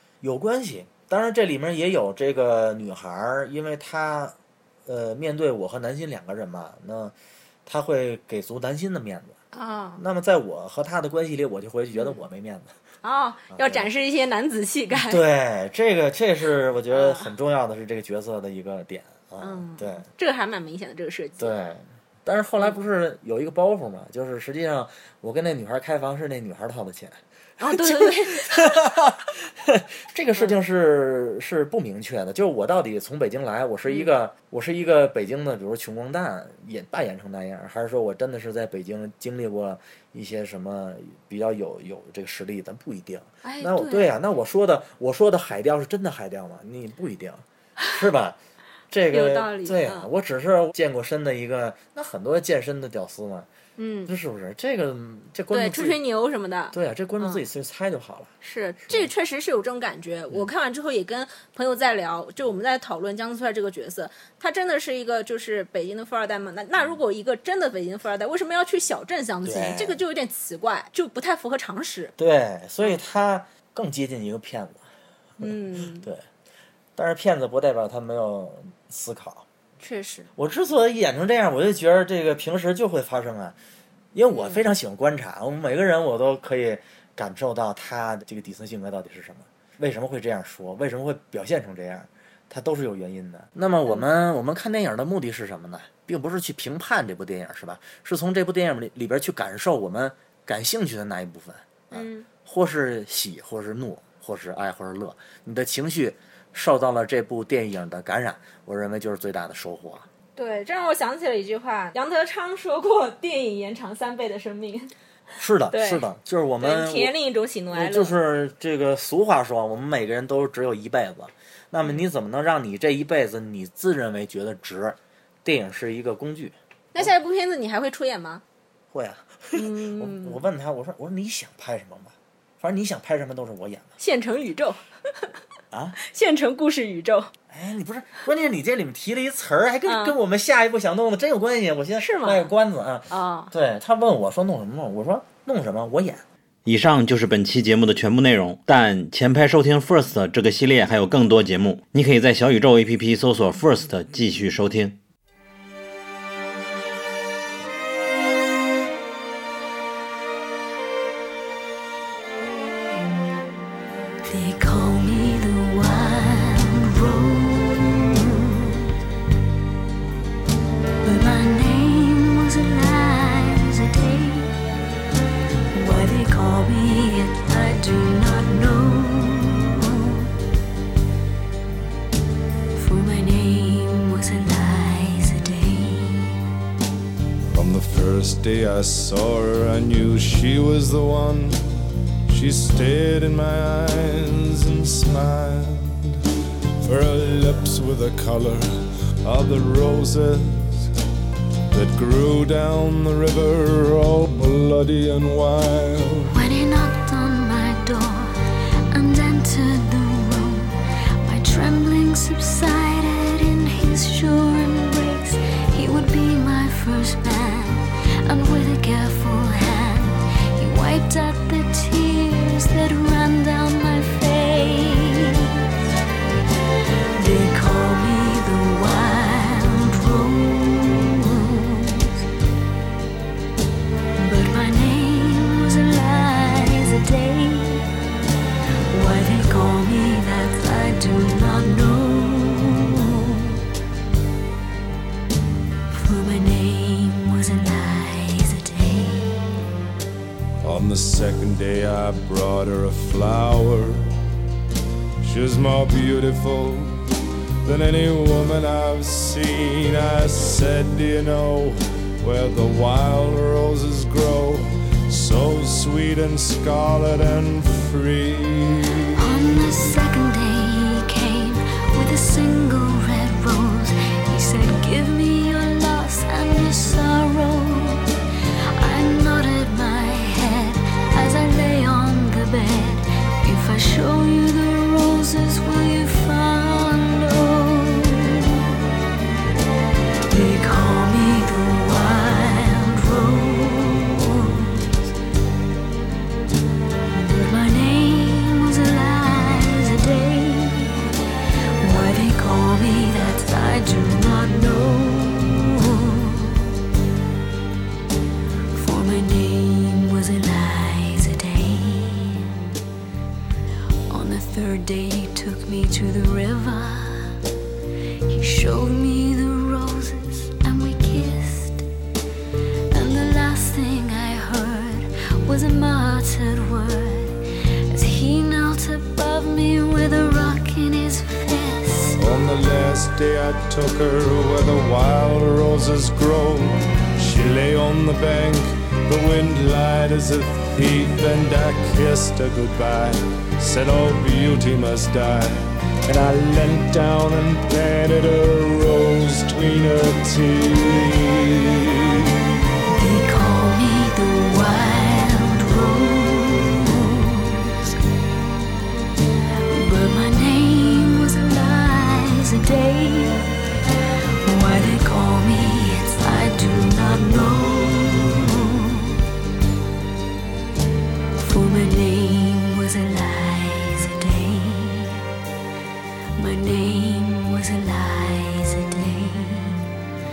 有关系。当然，这里面也有这个女孩儿，因为她，呃，面对我和南心两个人嘛，那她会给足南心的面子。啊那么在我和她的关系里，我就回去觉得我没面子。哦，要展示一些男子气概。，对，这个这是我觉得很重要的，是这个角色的一个点啊。嗯对这个还蛮明显的这个设计。对。但是后来不是有一个包袱嘛，就是实际上我跟那女孩开房是那女孩掏的钱，哦，对对对，这嗯个事情是、是不明确的，就是我到底从北京来，我嗯是一个、我是一个北京的，比如说穷光蛋演扮演成那样，还是说我真的是在北京经历过一些什么比较有有这个实力？咱不一定。哎那我对对呀、啊那我说的我说的海钓是真的海钓吗？你不一 定，是吧？这个有道理对呀、嗯我只是健过身的一个，那很多健身的屌丝嘛，嗯，这是不是？这个这观对，众吹自己吹牛什么的。对啊，这观众自己去嗯猜就好了。是，嗯这确实是有这种感觉。我看完之后也跟朋友在聊，就我们在讨论江自帅这个角色，他真的是一个就是北京的富二代嘛？那那如果一个真的北京富二代，为什么要去小镇相亲对？这个就有点奇怪，就不太符合常识。对，所以他更接近一个骗子。 嗯，对，但是骗子不代表他没有思考。确实，我之所以演成这样，我就觉得这个平时就会发生啊，因为我非常喜欢观察，我们每个人我都可以感受到他这个底层性格到底是什么，为什么会这样说，为什么会表现成这样，他都是有原因的。那么我们我们看电影的目的是什么呢？并不是去评判这部电影，是吧？是从这部电影里里边去感受我们感兴趣的那一部分。嗯，或是喜，或是怒，或是爱，或是乐，你的情绪受到了这部电影的感染，我认为就是最大的收获。对，这让我想起了一句话，杨德昌说过：“电影延长三倍的生 命，是的，对是的，就是我们对，体 验另一种喜怒我哀乐。”就是这个俗话说，我们每个人都只有一辈子，那嗯么你怎么能让你这一辈子你自认为觉得值？电影是一个工具，那下一部片子你还会出演吗？会啊。 嗯，我问他，我说我说你想拍什么吗？反正你想拍什么都是我演的现成宇宙，啊。现成故事宇宙。哎，你不是，关键是你这里面提了一词儿，还跟、嗯跟我们下一步想弄的真有关系。我现在是吗卖个关子啊。啊、对他问我说弄什么弄，我说弄什么我演。以上就是本期节目的全部内容，但前排收听 First 这个系列还有更多节目，你可以在小宇宙 APP 搜索 First 继续收听。 They call me the wild road, but my name was Eliza Day. Why they call me it, I do not know. For my name was Eliza Day. From the first day I saw her, I knew she was the one. She stared in my eyes and smiled. For her lips were the color of the roses that grew down the river, all bloody and wild. When he knocked on my door and entered the room, my trembling subsided in his sure embrace. He would be my first man, and with a careful hand, he wiped out the tears that ran down my face. They call me the wild rose, but my name was Eliza Day. Why they call me that I do not know. For my name was Eliza Day. On the second day, I brought her a flower. She was more beautiful than any woman I've seen. I said, Do you know where the wild roses grow? So sweet and scarlet and free. On the second day he came with a single red rose. He said, Give me your loss and your sorrow. I nodded my head as I lay on the bed. If I show you the roses, will you follow? They call me the wild rose. But my name was Eliza Day. Why they call me that I do not know. For my name was Eliza Day. On the third day, he took me to the river. He showed me the roses and we kissed. And the last thing I heard was a muttered word as he knelt above me with a rock in his fist. On the last day I took her where the wild roses grow. She lay on the bank, the wind light as a thief, and I kissed her goodbye. Said all beauty must die, and I leant down and planted a rose between her teeth. They call me the wild rose, but my name was Eliza Day. Why they call me it, I do not know. For my name was Eliza Day. My name was Eliza Day.